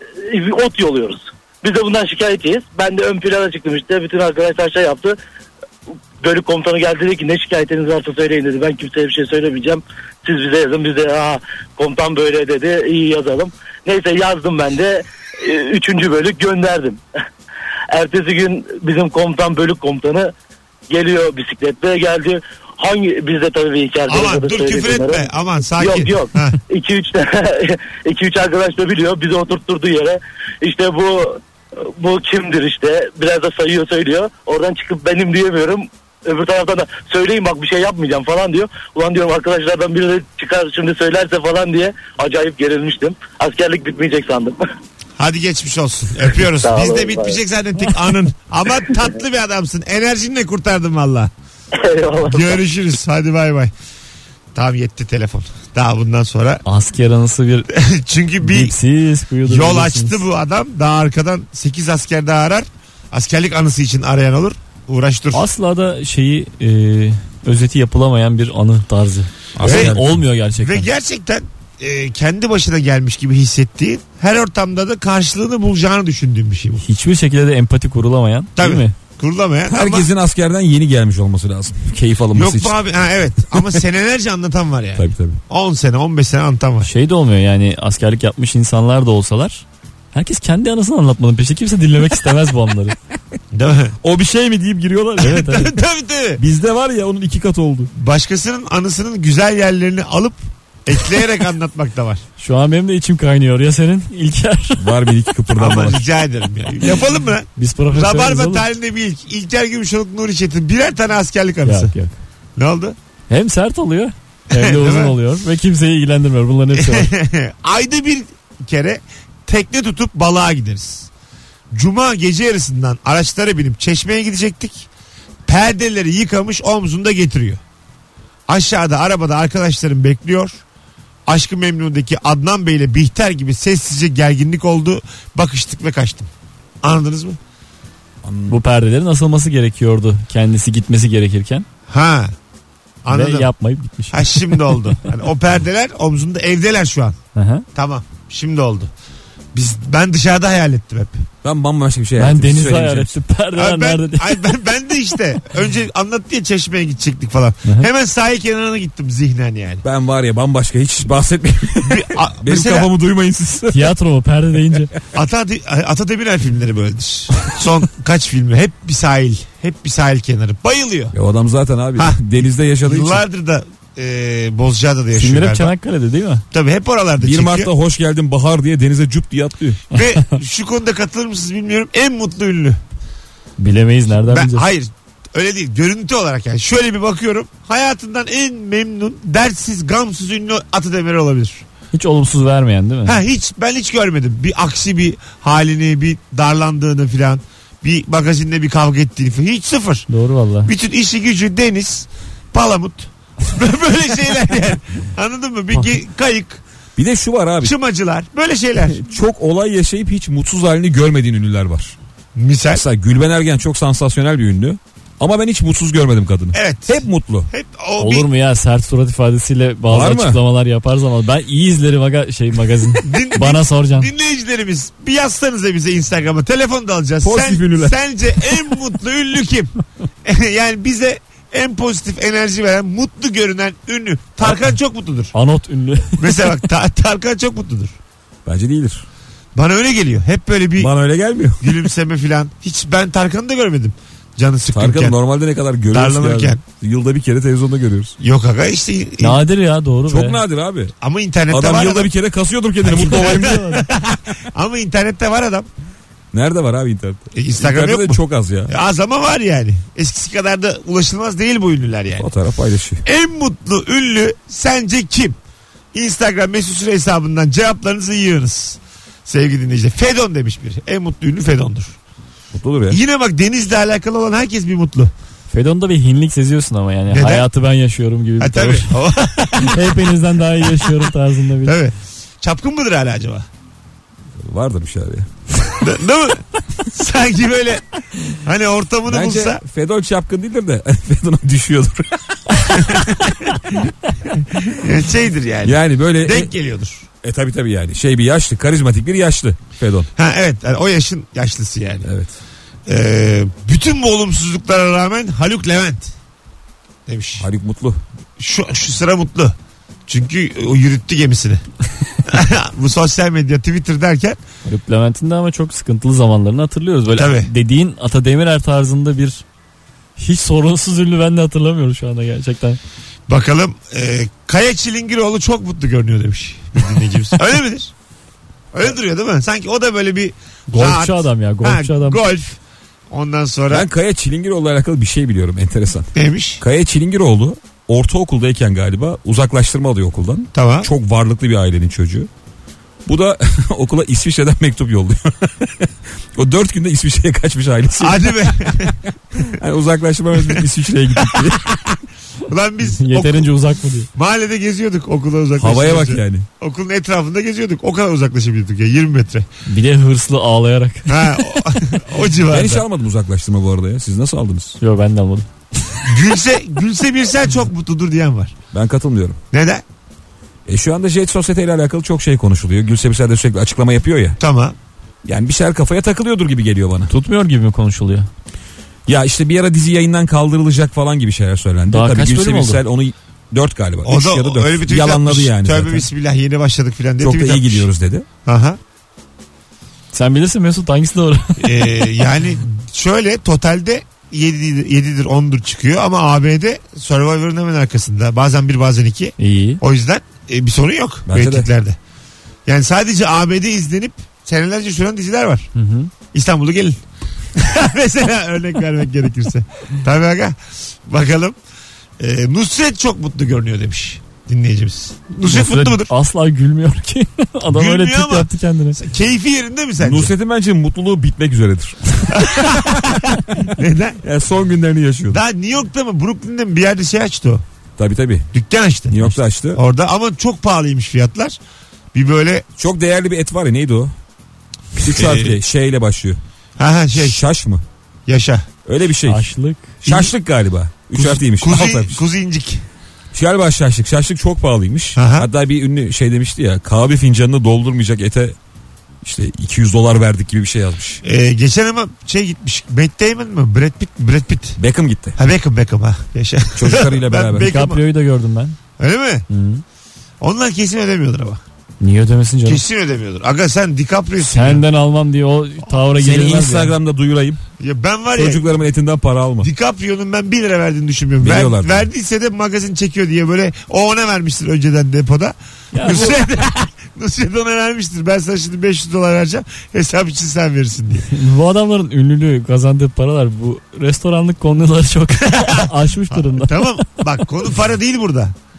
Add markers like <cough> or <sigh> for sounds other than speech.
e, bir ot yoluyoruz. Biz de bundan şikayetçiyiz. Ben de ön plana çıktım işte. Bütün arkadaşlar şey yaptı. Bölük komutanı geldi dedi ki ne şikayetiniz varsa söyleyin dedi. Ben kimseye bir şey söylemeyeceğim. Siz bize yazın. Biz de Aa, komutan böyle dedi. İyi yazalım. Neyse yazdım ben de. e, üçüncü bölük gönderdim. <laughs> Ertesi gün bizim komutan bölük komutanı geliyor bisikletle geldi. Hangi biz de tabii içeride Aman orada dur söyledik küfür etme. bunları. Aman sakin. Yok yok. Ha. 2 3 <laughs> 2 3 arkadaş da biliyor. Bizi oturtturduğu yere işte bu bu kimdir işte biraz da sayıyor söylüyor. Oradan çıkıp benim diyemiyorum. Öbür taraftan da söyleyin bak bir şey yapmayacağım falan diyor. Ulan diyorum arkadaşlardan biri de çıkar şimdi söylerse falan diye acayip gerilmiştim. Askerlik bitmeyecek sandım. <laughs> Hadi geçmiş olsun. Öpüyoruz. Sağ Biz olun, de bitmeyecek zannettik anın. <laughs> Ama tatlı bir adamsın. Enerjinle kurtardın valla. Eyvallah. Görüşürüz. Hadi bay bay. Tamam yetti telefon. Daha bundan sonra. <laughs> Asker anısı bir Çünkü E, bir dipsiz kuyudur. yol bilirsiniz. açtı bu adam. Daha arkadan 8 asker daha arar. Askerlik anısı için arayan olur. Uğraş dur. Asla da şeyi e, özeti yapılamayan bir anı tarzı. Ve- Aslında olmuyor gerçekten. Ve gerçekten e, kendi başına gelmiş gibi hissettiğin her ortamda da karşılığını bulacağını düşündüğüm bir şey bu. Hiçbir şekilde de empati kurulamayan Tabii. değil mi? Kurulamayan ama Herkesin askerden yeni gelmiş <laughs> olması lazım. Keyif yok alınması mu için. abi? Ha, evet <laughs> ama senelerce anlatan var yani. Tabii tabii. 10 sene 15 sene anlatan var. Şey de olmuyor yani askerlik yapmış insanlar da olsalar. Herkes kendi anasını anlatmanın peşinde <laughs> kimse dinlemek istemez bu anları. Değil mi? O bir şey mi deyip giriyorlar. Evet, <laughs> evet. tabii tabii. <laughs> Bizde var ya onun iki katı oldu. Başkasının anısının güzel yerlerini alıp ekleyerek anlatmak da var. Şu an benim de içim kaynıyor ya senin <laughs> İlker. <laughs> Var bir iki kıpırdanma Ama var. rica ederim ya. Yapalım mı? lan? Biz profesyoneliz Rabarba oğlum. tarihinde bir ilk. İlker Gümüşoluk Nuri Çetin. Birer tane askerlik anısı. Yok, yok. Ne oldu? <laughs> Hem sert oluyor hem Değil de uzun mi? oluyor ve kimseyi ilgilendirmiyor. Bunların <laughs> hepsi var. Ayda bir kere tekne tutup balığa gideriz. Cuma gece yarısından araçlara binip çeşmeye gidecektik. Perdeleri yıkamış omzunda getiriyor. Aşağıda arabada arkadaşlarım bekliyor. Aşkı Memnun'daki Adnan Bey ile Bihter gibi sessizce gerginlik oldu. Bakıştık ve kaçtım. Anladınız mı? Bu perdelerin asılması gerekiyordu. Kendisi gitmesi gerekirken. Ha. Ve Anladım. yapmayıp gitmiş. Ha şimdi oldu. Hani o perdeler omzunda evdeler şu an. Aha. Tamam. Şimdi oldu. Biz ben dışarıda hayal ettim hep. Ben bambaşka bir şey Ben yaptım. denizi Söylemeyeceğim. hayal ettim. Perdeler Ay ben, nerede diye. ay ben, ben de işte önce anlattı ya çeşmeye gidecektik falan. Hemen sahil kenarına gittim zihnen yani. Ben var ya bambaşka hiç bahsetmeyeyim. A- <laughs> Benim mesela kafamı <laughs> duymayın siz. Tiyatro mu perde deyince. Ata, Ata Demirer filmleri böyledir. Son kaç filmi hep bir sahil. Hep bir sahil kenarı. Bayılıyor. Ya E, o adam zaten abi Ha. denizde yaşadığı için. Yıllardır da e, Bozcaada'da da yaşıyor Filmler galiba. hep Çanakkale'de değil mi? Tabii hep oralarda 1 çekiyor. Mart'ta hoş geldin bahar diye denize cüp diye atlıyor. Ve şu konuda katılır mısınız bilmiyorum. En mutlu ünlü. Bilemeyiz Ben, nereden bileceğiz. hayır öyle değil. Görüntü olarak yani. Şöyle bir bakıyorum. Hayatından en memnun, dertsiz, gamsız ünlü Ata Demirer olabilir. Hiç olumsuz vermeyen değil mi? Ha hiç ben hiç görmedim. Bir aksi bir halini, bir darlandığını filan. Bir magazinde bir kavga ettiğini filan. Hiç sıfır. Doğru valla. Bütün işi gücü deniz, palamut. <laughs> böyle şeyler yani. Anladın mı? Bir ge- kayık, Bir de şu var abi. çımacılar. Böyle şeyler. Çok olay yaşayıp hiç mutsuz halini görmediğin ünlüler var. Misal. Mesela Gülben Ergen çok sansasyonel bir ünlü. Ama ben hiç mutsuz görmedim kadını. Evet. Hep mutlu. Hep o Olur mu ya sert surat ifadesiyle bazı Var mı? açıklamalar yapar zaman ben iyi izlerim aga şey <laughs> magazin. Din- Bana soracaksın. Dinleyicilerimiz bir yazsanıza bize Instagram'a telefon da alacağız. Pozitif ünlüler. Sence en <laughs> mutlu ünlü kim? <laughs> yani bize en pozitif enerji veren, mutlu görünen ünlü. Tarkan çok mutludur. <laughs> Anot ünlü. Mesela bak Ta- Tarkan çok mutludur. Bence değildir. Bana öyle geliyor. Hep böyle bir Bana öyle gelmiyor. gülümseme filan. Hiç ben Tarkan'ı da görmedim. Canı Tarkan'ı sıkkınken. normalde ne kadar görüyoruz ki abi. Darlanırken. Yılda bir kere televizyonda görüyoruz. Yok aga işte Nadir ya doğru Çok be. nadir abi. ama internette Adam var yılda adam. bir kere kasıyordur kendini mutlu olayım diye. Ama internette var adam. Nerede var abi internette? E, Instagram İnternette yok de mu? çok az ya. E, Az ama var yani. Eskisi kadar da ulaşılmaz değil bu ünlüler yani. Fotoğraf paylaşıyor. En mutlu ünlü sence kim? Instagram mesut süre hesabından cevaplarınızı yığınız. Sevgili dinleyiciler. Fedon demiş biri. En mutlu ünlü Fedon'dur. Mutludur ya. Yine bak denizle alakalı olan herkes bir mutlu. <laughs> Fedon'da bir hinlik seziyorsun ama yani. Neden? Hayatı ben yaşıyorum gibi Ha, bir tabii. <laughs> tavır. <laughs> Hepinizden daha iyi yaşıyorum tarzında bir. tabii. Çapkın mıdır hala acaba? Vardır bir şeyler ya. De- Değil mi? Sanki böyle hani ortamını Bence bulsa Fedon çapkın değildir de <laughs> Fedon'a düşüyordur. e, şeydir yani. Yani böyle e, Denk geliyordur. e tabi tabi yani şey bir yaşlı karizmatik bir yaşlı Fedon. Ha evet yani o yaşın yaşlısı yani. Evet. Ee, bütün bu olumsuzluklara rağmen Haluk Levent demiş. Haluk Mutlu. Şu, şu sıra <laughs> <laughs> mutlu. Çünkü o yürüttü gemisini. bu sosyal medya Twitter derken Haluk Levent'in de ama çok sıkıntılı zamanlarını hatırlıyoruz. Böyle Tabii. dediğin Ata Demirer tarzında bir hiç sorunsuz ünlü ben de hatırlamıyorum şu anda gerçekten. Bakalım e, Kaya Çilingiroğlu çok mutlu görünüyor demiş bir <laughs> dinleyicimiz. Öyle midir? Öyle duruyor değil mi? Sanki o da böyle bir Golfçü adam ya, golfçü Ha, adam. Golf. Ondan sonra Ben Kaya Çilingiroğlu'yla alakalı bir şey biliyorum enteresan. neymiş? Kaya Çilingiroğlu ortaokuldayken galiba uzaklaştırma alıyor okuldan. Tamam. Çok varlıklı bir ailenin çocuğu. Bu da <laughs> okula İsviçre'den mektup yolluyor. <laughs> o dört günde İsviçre'ye kaçmış <laughs> ailesi. Hadi <laughs> be. Yani uzaklaştırma mektubu İsviçre'ye gittik <laughs> diye. Ulan biz okul- Yeterince uzak mı diye. mahallede geziyorduk okula uzaklaşınca. Havaya bak yani. Okulun etrafında geziyorduk. O kadar uzaklaşabiliyorduk ya 20 metre. Bir de hırslı ağlayarak. Ha, o, <laughs> o civarda. Ben hiç almadım uzaklaştırma bu arada ya. Siz nasıl aldınız? Yok ben de almadım. Gülse, Gülse Birsel çok mutludur diyen var. Ben katılmıyorum. Neden? E şu anda Jet Sosyete ile alakalı çok şey konuşuluyor. Gülse Birsel de sürekli açıklama yapıyor ya. Tamam. Yani bir şeyler kafaya takılıyordur gibi geliyor bana. Tutmuyor gibi mi konuşuluyor? Ya işte bir ara dizi yayından kaldırılacak falan gibi şeyler söylendi. Daha Tabii kaç Gülse bölüm oldu? Birsel onu 4 galiba. O Üç da ya da 4. öyle bir tweet Yalanladı atmış. yani. Tövbe zaten. bismillah yeni başladık filan diye Çok da tweet iyi atmış. gidiyoruz dedi. <laughs> Aha. Sen bilirsin Mesut hangisi doğru? Ee, yani şöyle totalde 7, 7'dir 10'dur çıkıyor ama ABD Survivor'ın hemen arkasında. Bazen bir bazen iki. <laughs> İyi. O yüzden e, bir sorun yok Bence de. reytinglerde. Yani sadece ABD izlenip senelerce süren diziler var. Hı hı. İstanbul'u gelin. <laughs> Mesela örnek vermek gerekirse. Tabii aga. Bakalım. Ee, Nusret çok mutlu görünüyor demiş dinleyicimiz. Nusret, Nusret mutlu mudur? Asla gülmüyor ki. <laughs> Adam öyle Gülmüyor tip ama- yaptı kendine. Keyfi yerinde mi sence? Nusret'in bence mutluluğu bitmek üzeredir. Neden? Yani son günlerini yaşıyordu. Daha New York'ta mı Brooklyn'de mi bir yerde şey açtı o. Tabii tabii. Dükkan açtı. New York'ta açtı. Orada ama çok pahalıymış fiyatlar. Bir böyle Çok değerli bir et var ya neydi o? 3 harfli şeyle başlıyor. ha ha şey Şaş mı? yaşa. Öyle bir şey. Açlık. Şaşlık galiba. Üç harfliymiş. Alt Kuzu, harfmiş. kuzu incik. Galiba şaşlık. Şaşlık çok pahalıymış. Aha. Hatta bir ünlü şey demişti ya kahve fincanını doldurmayacak ete işte 200 dolar verdik gibi bir şey yazmış. Ee, geçen ama şey gitmiş. Matt Damon mı? Brad Pitt mi? Brad Pitt. Beckham gitti. Ha Beckham Beckham ha. Yaşa. <laughs> Çocuklarıyla Ben beraber. Beckham- DiCaprio'yu da gördüm ben. Öyle mi? Hı. Onlar kesin ödemiyordur ama. Niye ödemesin canım? Kesin ödemiyordur. Aga sen DiCaprio'sun. ya. Senden almam diye o tavra Seni girilmez. yani. Instagram'da duyurayım. Ya ben var ya Çocuklarımın etinden para alma. DiCaprio'nun ben 1 lira verdiğini düşünmüyorum. Veriyorlar Ver, tabii. verdiyse de magazin çekiyor diye böyle o ona vermiştir önceden depoda. Ya bu- Nusret, <laughs> Nusret ona vermiştir. Ben sana şimdi 500 dolar vereceğim. Hesap için sen verirsin diye. <laughs> Bu adamların ünlülüğü kazandığı paralar bu restoranlık konuları çok <laughs> aşmış durumda. <laughs> tamam bak konu para değil burada.